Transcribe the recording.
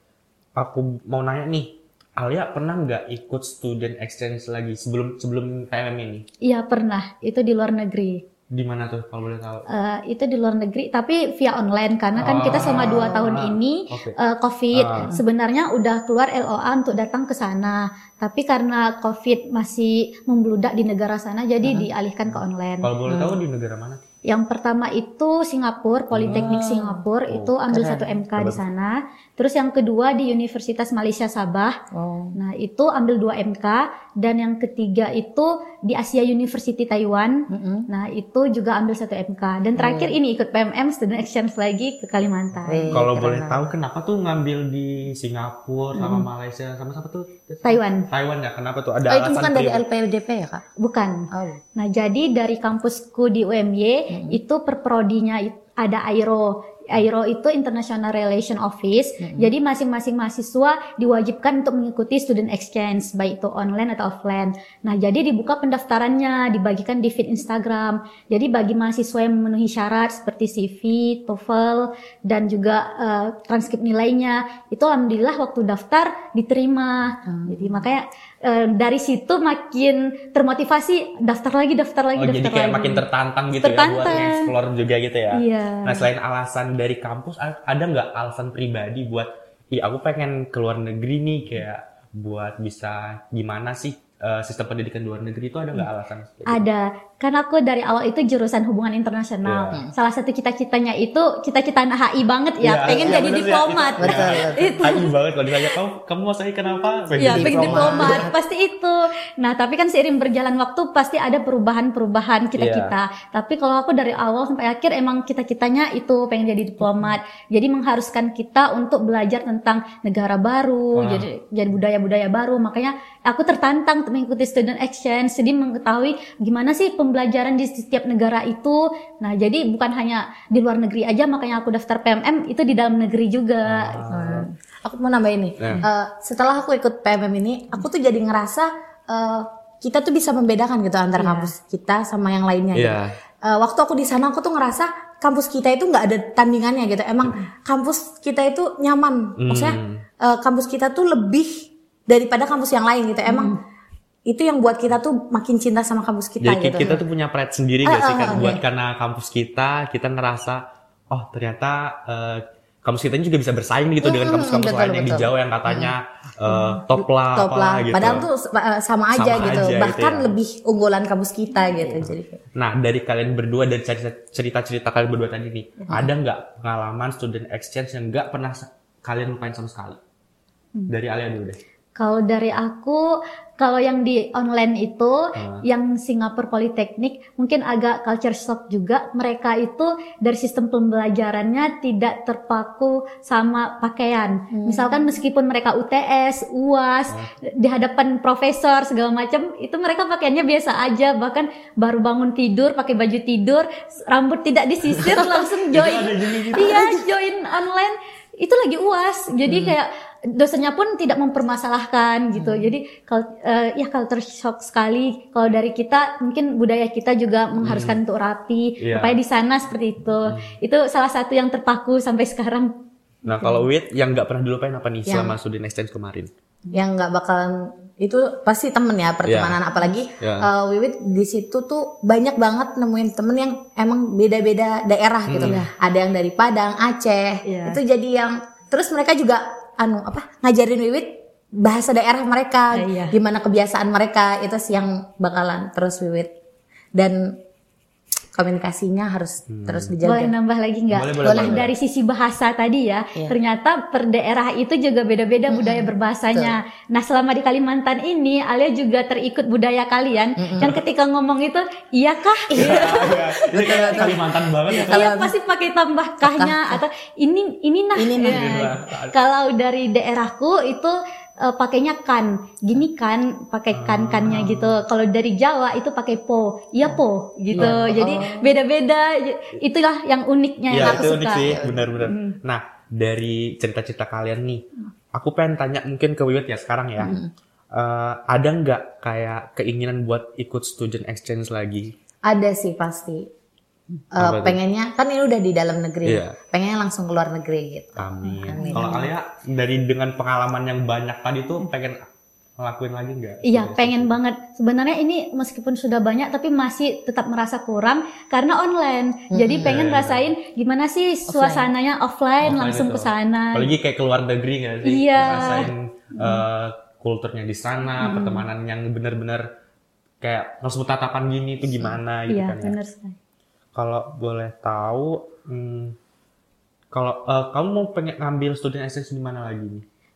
aku mau nanya nih, Alia pernah nggak ikut student exchange lagi sebelum sebelum PMM ini? Iya pernah, itu di luar negeri. Di mana tuh kalau boleh tahu? Eh, itu di luar negeri tapi via online karena kan kita selama dua tahun ini Oke. eh, COVID Ah. sebenarnya udah keluar LOA untuk datang ke sana tapi karena COVID masih membludak di negara sana jadi dialihkan ke online. Kalau boleh tahu di negara mana? Yang pertama itu Singapura, Politeknik Singapura Oh, itu ambil keren. satu MK di sana. Terus yang kedua di Universitas Malaysia Sabah. Oh. Nah, itu ambil dua MK dan yang ketiga itu di Asia University Taiwan. Nah, itu juga ambil satu MK. Dan terakhir ini ikut PMM Student Exchange lagi ke Kalimantan. Wih, Kalau keren boleh tahu kenapa tuh ngambil di Singapura sama Malaysia sama siapa tuh? Taiwan. Taiwan ya. Kenapa tuh? Ada Oh, itu alasan bukan dari? LPDP ya kak? Bukan. Oh. Nah, jadi dari kampusku di UMY itu per prodinya it- ada AIRO. AIRO itu International Relation Office. Jadi masing-masing mahasiswa diwajibkan untuk mengikuti student exchange baik itu online atau offline. Nah, jadi dibuka pendaftarannya, dibagikan di feed Instagram. Jadi bagi mahasiswa yang memenuhi syarat seperti CV, TOEFL dan juga eh, transkrip nilainya, itu alhamdulillah waktu daftar diterima. Jadi makanya eh, dari situ makin termotivasi daftar lagi, daftar lagi, Oh, daftar jadi kayak lagi. makin tertantang gitu ya buat Tertantang. nge-explore juga gitu ya. Iya. Nah, selain alasan dari kampus ada nggak alasan pribadi buat Ih, aku pengen ke luar negeri nih kayak buat bisa gimana sih eh, sistem pendidikan di luar negeri itu ada nggak alasan seperti itu? Ada, kan aku dari awal itu jurusan hubungan internasional. Iya. Salah satu cita-citanya itu cita-cita anak HI banget ya, Iya, pengen iya, jadi sih, diplomat. itu- Betul, iya. betul. AI banget kalau ditanya kamu kamu mau saya kenapa? Pengen jadi pengen diplomat. pasti itu. Nah, tapi kan seiring berjalan waktu pasti ada perubahan-perubahan kita-kita. Iya. Tapi kalau aku dari awal sampai akhir emang cita-citanya itu pengen jadi diplomat. Jadi mengharuskan kita untuk belajar tentang negara baru, Wah. jadi jadi budaya-budaya baru. Makanya aku tertantang untuk mengikuti student exchange, jadi mengetahui gimana sih pembelajaran di setiap negara itu. Nah, jadi bukan hanya di luar negeri aja, makanya aku daftar PMM itu di dalam negeri juga. Hmm. Aku mau nambahin nih. Nah. Eh, setelah aku ikut PMM ini, aku tuh jadi ngerasa eh, kita tuh bisa membedakan gitu antara Iya. kampus kita sama yang lainnya. gitu. Iya. Eh, waktu aku di sana aku tuh ngerasa kampus kita itu nggak ada tandingannya gitu. Emang kampus kita itu nyaman. Maksudnya Hmm. eh, kampus kita tuh lebih daripada kampus yang lain gitu. Emang itu yang buat kita tuh makin cinta sama kampus kita Jadi gitu. kita tuh punya pride sendiri gak Ah, sih ah, kan ah, buat iya. karena kampus kita kita ngerasa oh ternyata eh, kampus kita ini juga bisa bersaing gitu dengan kampus-kampus betul, lain yang di betul. Jawa yang katanya eh, top lah, top lah gitu. padahal tuh eh, sama aja Sama gitu aja gitu bahkan ya. lebih unggulan kampus kita gitu jadi Nah, dari kalian berdua dan cerita- cerita-cerita kalian berdua tadi nih, ada nggak pengalaman student exchange yang nggak pernah kalian lupain sama sekali? Dari Alia dulu deh. Kalau dari aku, kalau yang di online itu, Ah. yang Singapura Politeknik, mungkin agak culture shock juga. Mereka itu dari sistem pembelajarannya tidak terpaku sama pakaian. Misalkan meskipun mereka UTS, UAS, di hadapan profesor segala macam, itu mereka pakaiannya biasa aja. Bahkan baru bangun tidur pakai baju tidur, rambut tidak disisir langsung join. Iya, join online itu lagi uas jadi kayak dosennya pun tidak mempermasalahkan gitu. Jadi kalau eh, ya culture shock sekali. Kalau dari kita mungkin budaya kita juga mengharuskan untuk rapi. Iya. supaya di sana seperti itu. Itu salah satu yang terpaku sampai sekarang. Nah, kalau Wit yang nggak pernah dilupain apa nih Yang- selama student exchange kemarin? yang nggak bakalan itu pasti temen ya pertemanan. Apalagi Ya. eh, Wiwit di situ tuh banyak banget nemuin temen yang emang beda-beda daerah gitu. Ada yang dari Padang Aceh. Iya. itu jadi yang terus mereka juga anu apa ngajarin Wiwit bahasa daerah mereka iya. gimana kebiasaan mereka itu sih yang bakalan terus Wiwit dan komunikasinya harus terus dijaga. boleh nambah lagi nggak? Boleh, boleh, boleh. dari sisi bahasa tadi ya Iya. ternyata per daerah itu juga beda-beda budaya berbahasanya. Nah selama di Kalimantan ini Alia juga terikut budaya kalian. Yang ketika ngomong itu iya. Kah Ini kayak Kalimantan banget ya. Iya pasti pakai tambah kahnya atau ini ini nah. Ini nah. Ya. Kalau dari daerahku itu eh, pakainya kan, gini kan, pakai kan kannya gitu. Kalau dari Jawa itu pakai po, iya po gitu. Jadi beda-beda. Itulah yang uniknya yang Iya, aku itu suka. unik sih, benar-benar. Nah, dari cerita-cerita kalian nih, aku pengen tanya mungkin ke Wiwit ya sekarang ya. Eh, ada nggak kayak keinginan buat ikut student exchange lagi? Ada sih pasti. Eh, Apa tuh? pengennya kan ini udah di dalam negeri, Iya. pengennya langsung keluar negeri gitu. Amin. Kalau Alia dari dengan pengalaman yang banyak tadi tuh pengen ngelakuin lagi nggak? Iya, pengen banget. Sebenarnya ini meskipun sudah banyak tapi masih tetap merasa kurang karena online. Jadi pengen Iya, rasain gimana sih suasananya offline, Offline langsung itu. ke sana. Apalagi kayak keluar negeri nggak sih? Iya. Ngerasain eh, kulturnya di sana, pertemanan yang benar-benar kayak langsung tatapan gini tuh gimana gitu Iya, kan ya. benar sekali. Kalau boleh tahu, hmm, kalau eh, kamu mau pengen ngambil student exchange di mana lagi nih?